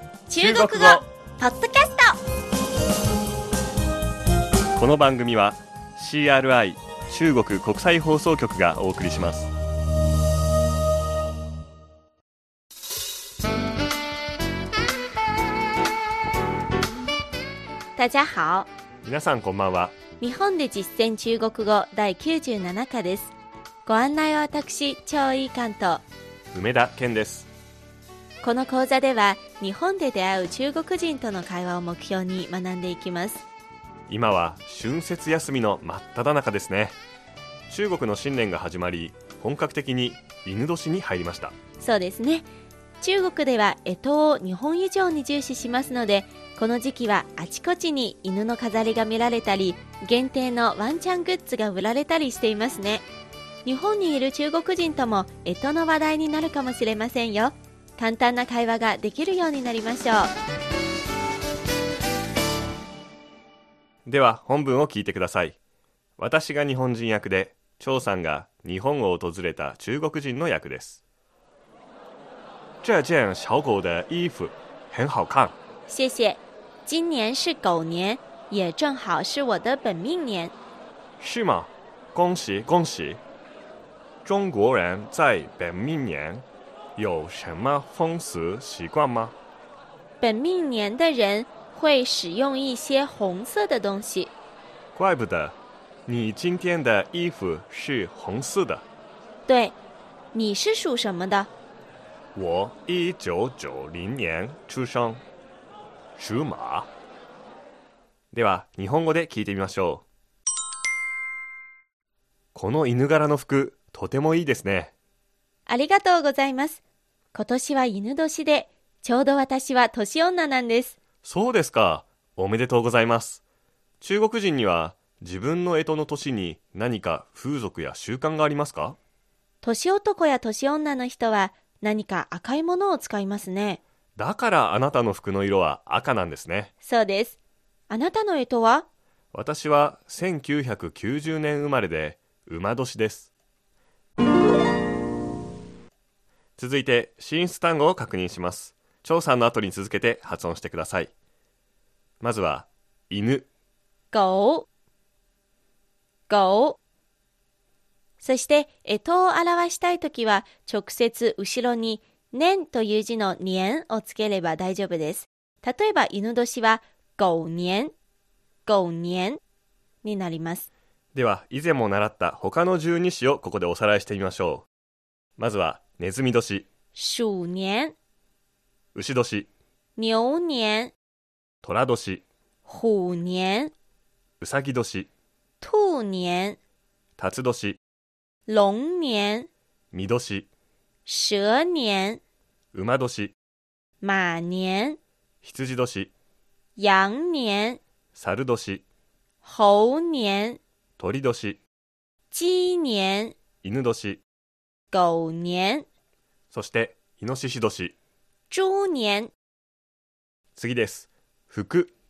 中国語。ポッドキャスこの番組は CRI 中国国際放送局がお送りします。ト大家好。皆さんこんばんは。日本で実践中国語第97課です。ご案内は私超いい関東梅田健ですこの講座では日本で出会う中国人との会話を目標に学んでいきます。今は春節休みの真っ只中ですね。中国の新年が始まり本格的に犬年に入りました。そうですね。中国では干支を日本以上に重視しますのでこの時期はあちこちに犬の飾りが見られたり限定のワンちゃんグッズが売られたりしていますね。日本にいる中国人とも干支の話題になるかもしれませんよ簡単な会話ができるようになりましょう。では本文を聞いてください。私が日本人役で張さんが日本を訪れた中国人の役です。这件小狗的衣服很好看。谢谢。今年是狗年也正好是我的本命年。是吗？恭喜恭喜。中国人在本命年有什么风俗习惯吗？本命年的人会使用一些红色的东西。怪不得你今天的衣服是红色的。对你是属什么的？我一九九零年出生。属馬では日本語で聞いてみましょう。この犬柄の服とてもいいですね。ありがとうございます今年は犬年でちょうど私は年女なんです。そうですか。おめでとうございます。中国人には自分の干支の年に何か風俗や習慣がありますか？年男や年女の人は何か赤いものを使いますね。だからあなたの服の色は赤なんですね。そうです。あなたの干支は？私は1990年生まれで馬年です続いて進出単語を確認します。張さんの後に続けて発音してください。まずは犬。狗狗そして干支を表したいときは直接後ろに年という字の年をつければ大丈夫です。例えば犬年は狗年狗年になります。では以前も習った他の十二支をここでおさらいしてみましょう。まずはネズミ年。鼠年。牛年。牛年。虎年。虎年。うさぎ年。兔年。辰年。龍年。見年。蛇年。馬年。馬年。羊年。羊年。猿年。猴年。鳥年。鸡年。犬年狗年。そしてイノシシ年。猪年。次です。服。